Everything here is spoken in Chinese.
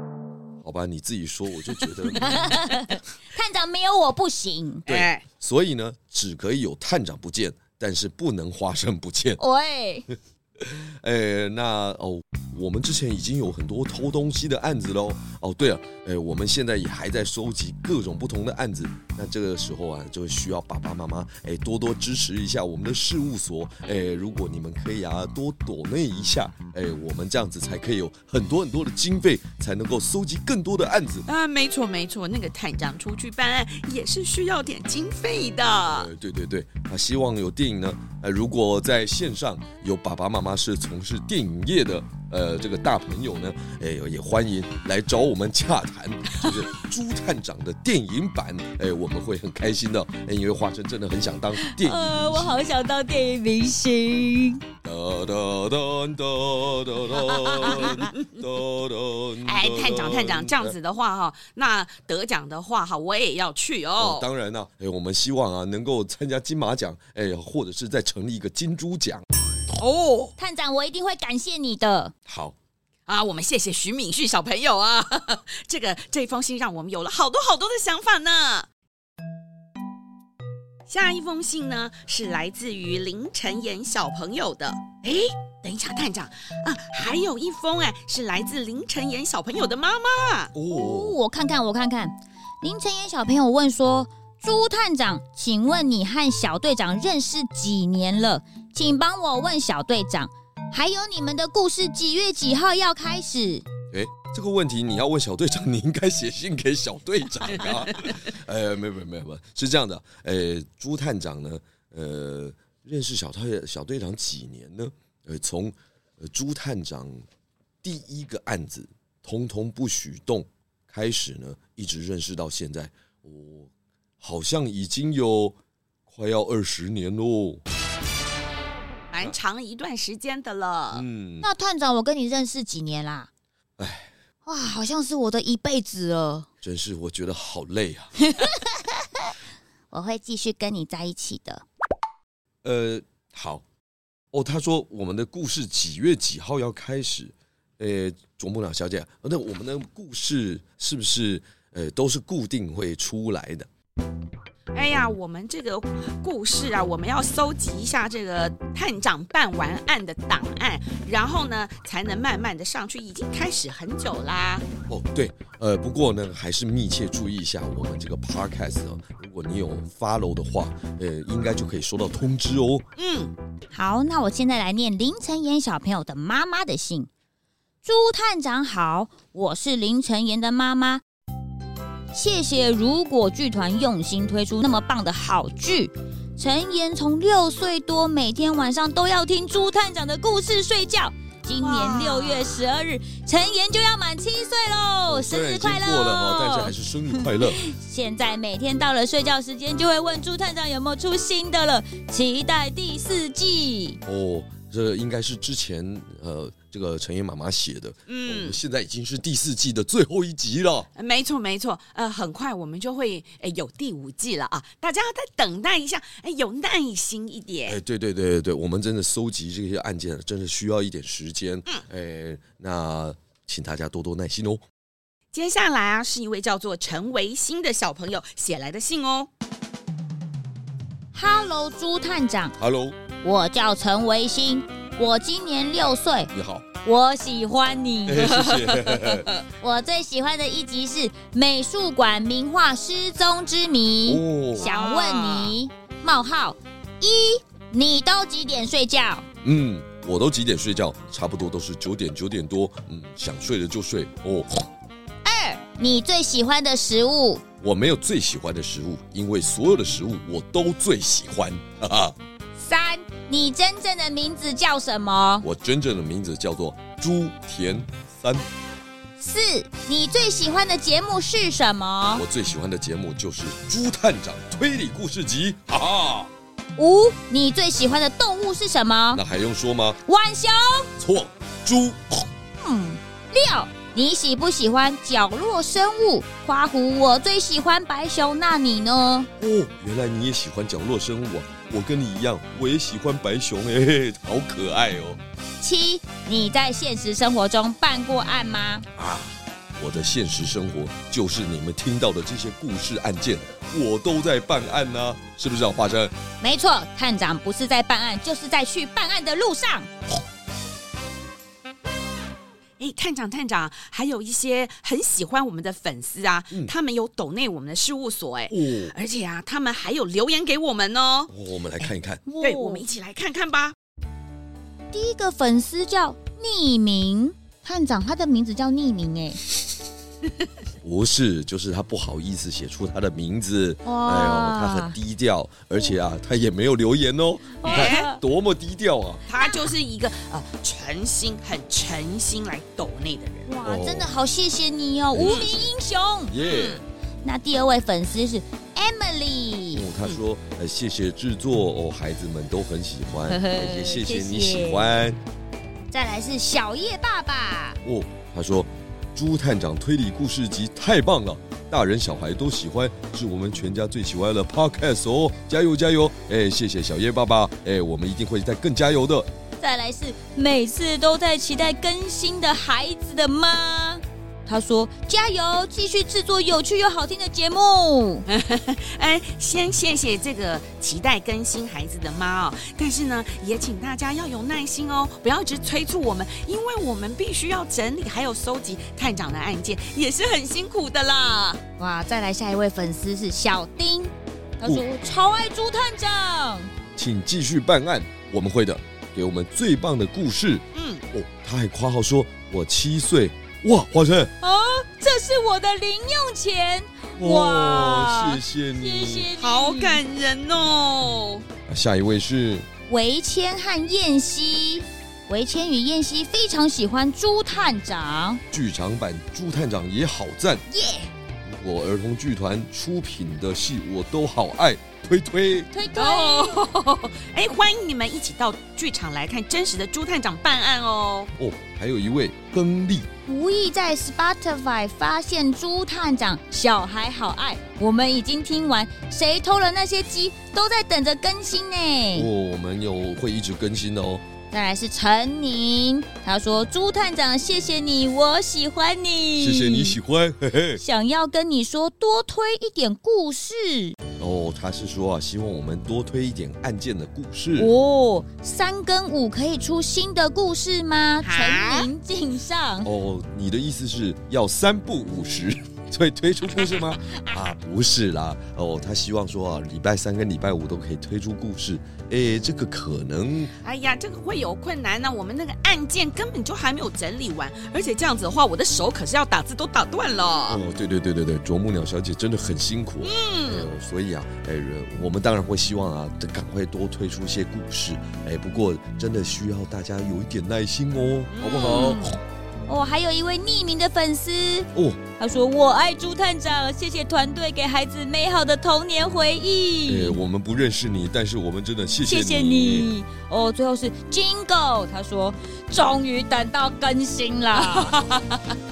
好吧，你自己说，我就觉得。嗯 探长没有我不行。对哎所以呢，只可以有探长不见，但是不能花生不见。喂，呃，那哦，我们之前已经有很多偷东西的案子喽。哦，对了，呃，我们现在也还在收集各种不同的案子。那这个时候啊，就需要爸爸妈妈哎多多支持一下我们的事务所。哎，如果你们可以啊，多躲那一下，哎，我们这样子才可以有很多很多的经费，才能够收集更多的案子。啊，没错没错，那个探长出去办案也是需要点经费的。呃，对对对，啊，希望有电影呢。呃，如果在线上有爸爸妈妈爸是从事电影业的呃这个大朋友呢，哎也欢迎来找我们洽谈，就是朱探长的电影版，哎我们会很开心的，哎因为华生真的很想当电影呃，我好想当电影明星。哒哒哒哒哒哒哒。哎，探长探嗯长，这样子的话哈，那得奖的话哈，我也要去哦哦。，当然啦、哎，我们希望啊能够参加金马奖，哎，或者是再成立一个金猪奖。哦探长，我一定会感谢你的。好，啊，我们谢谢徐敏旭小朋友啊， 这个这封信让我们有了好多好多的想法呢。下一封信呢，是来自于林晨妍小朋友的。哎，等一下，探长啊，还有一封哎，是来自林晨妍小朋友的妈妈。哦，我看看，我看看。林晨妍小朋友问说：“朱探长，请问你和小队长认识几年了？请帮我问小队长，还有你们的故事几月几号要开始？哎，这个问题你要问小队长，你应该写信给小队长啊。 呃，没有没有没有没有，是这样的，呃，朱探长呢，呃，认识小队小队长几年呢？呃，从呃朱探长第一个案子“通通不许动”开始呢，一直认识到现在，我好像已经有快要二十年喽。蛮长一段时间的了。嗯，那探长，我跟你认识几年啦？哎，哇，好像是我的一辈子了。真是我觉得好累啊。我会继续跟你在一起的。呃，好，哦，他说我们的故事几月几号要开始？呃，啄木鸟小姐，呃那我们的故事是不是呃都是固定会出来的？哎呀，我们这个故事啊，我们要搜集一下这个探长办完案的档案，然后呢，才能慢慢的上去。已经开始很久啦。哦，对，呃，不过呢，还是密切注意一下我们这个 podcast 哦。如果你有 follow 的话，呃，应该就可以收到通知哦。嗯，好，那我现在来念林晨妍小朋友的妈妈的信。朱探长好，我是林晨妍的妈妈。谢谢如果剧团用心推出那么棒的好剧。陈妍从六岁多，每天晚上都要听朱探长的故事睡觉。今哇年六月十二日，陈妍就要满七岁喽，生虽然日已经快乐！过了哈、但是还是生日快 乐。现在每天到了睡觉时间，就会问朱探长有没有出新的了，期待第四季。哦，这应该是之前呃这个陈燕妈妈写的，嗯哦现在已经是第四季的最后一集了。没错没错，呃，很快我们就会呃有第五季了啊，大家再等待一下，哎，有耐心一点。哎，对对对对对，我们真的搜集这些案件，真的需要一点时间。哎，那请大家多多耐心哦。接下来啊，是一位叫做陈维新的小朋友写来的信哦。 Hello，朱探长， Hello，我叫陈维新，我今年六岁，你好，我喜欢哎你。谢谢。我最喜欢的一集是《美术馆名画失踪之谜》，哦，想问你：冒号一，你都几点睡觉？嗯，我都几点睡觉？差不多都是九点九点多。嗯，想睡了就睡。哦，你最喜欢的食物？我没有最喜欢的食物，因为所有的食物我都最喜欢。哈哈，三，你真正的名字叫什么？我真正的名字叫做朱田三。四，你最喜欢的节目是什么？我最喜欢的节目就是《朱探长推理故事集》啊，五，你最喜欢的动物是什么？那还用说吗？浣熊。错，猪。嗯，六，你喜不喜欢角落生物？花狐，我最喜欢白熊，那你呢？哦，原来你也喜欢角落生物啊！我跟你一样，我也喜欢白熊，哎、嘿好可爱哦！七，你在现实生活中办过案吗？啊，我的现实生活就是你们听到的这些故事案件，我都在办案呢、是不是啊，华生？没错，探长不是在办案，就是在去办案的路上。哎，探长探长，还有一些很喜欢我们的粉丝啊，嗯他们有抖内我们的事务所哎，哦，而且啊，他们还有留言给我们哦。哦我们来看一看。对，我们一起来看看吧。第一个粉丝叫匿名探长，他的名字叫匿名哎。不是，就是他不好意思写出他的名字。哎呦，他很哇，低调，而且啊，他也没有留言哦，你看哇多么低调啊！他就是一个呃诚心、很诚心来抖内的人。哇哦，真的好谢谢你哦，无名英雄。耶、那第二位粉丝是 Emily，哦，他说，呃，谢谢制作哦，孩子们都很喜欢，呵呵也谢谢谢你谢喜欢再来是小叶爸爸，哦。他说，朱探长推理故事集太棒了，大人小孩都喜欢，是我们全家最喜欢的 podcast 哦，加油加油！哎，谢谢小叶爸爸，哎，我们一定会再更加油的。再来是每次都在期待更新的孩子的妈。他说：“加油，继续制作有趣又好听的节目。哎，先谢谢这个期待更新孩子的妈哦，但是呢，也请大家要有耐心哦，不要一直催促我们，因为我们必须要整理还有收集探长的案件，也是很辛苦的啦。”哇，再来下一位粉丝是小丁，他说：“超爱朱探长。请继续办案，我们会的，给我们最棒的故事嗯，哦。他还夸号说，我七岁，哇，华晨，”哦，这是我的零用钱，哇，哇哦谢谢谢你。谢你。好感人哦。下一位是维谦和燕西，维谦与燕西非常喜欢朱探长。剧场版《朱探长》也好赞，耶、我儿童剧团出品的戏我都好爱，推推。推推。哦，哎，欢迎你们一起到剧场来看真实的朱探长办案哦。哦，还有一位更丽，无意在 Spotify 发现朱探长小孩好爱，我们已经听完，谁偷了那些鸡都在等着更新哦，呢。我们有会一直更新的哦。再来是陈宁，他说朱探长谢谢你，我喜欢你，谢谢你喜欢， 嘿嘿。想要跟你说多推一点故事哦，他是说啊，希望我们多推一点案件的故事。哦，三跟五可以出新的故事吗？啊陈宁敬上，哦，你的意思是要三不五十，所以 推出故事吗？啊，不是啦。哦，他希望说啊，礼拜三跟礼拜五都可以推出故事。诶，这个可能哎呀，这个会有困难呢、我们那个案件根本就还没有整理完，而且这样子的话，我的手可是要打字都打断了。哦，对对对对对，啄木鸟小姐真的很辛苦。啊嗯，呃，所以啊，哎，人我们当然会希望啊，赶快多推出一些故事。哎，不过真的需要大家有一点耐心哦，好不好？哦，还有一位匿名的粉丝，哦，他说：“我爱朱探长，谢谢团队给孩子美好的童年回忆哎，，我们不认识你，但是我们真的谢谢谢你。你。”哦，最后是 Jingle，他说：“终于等到更新啊了。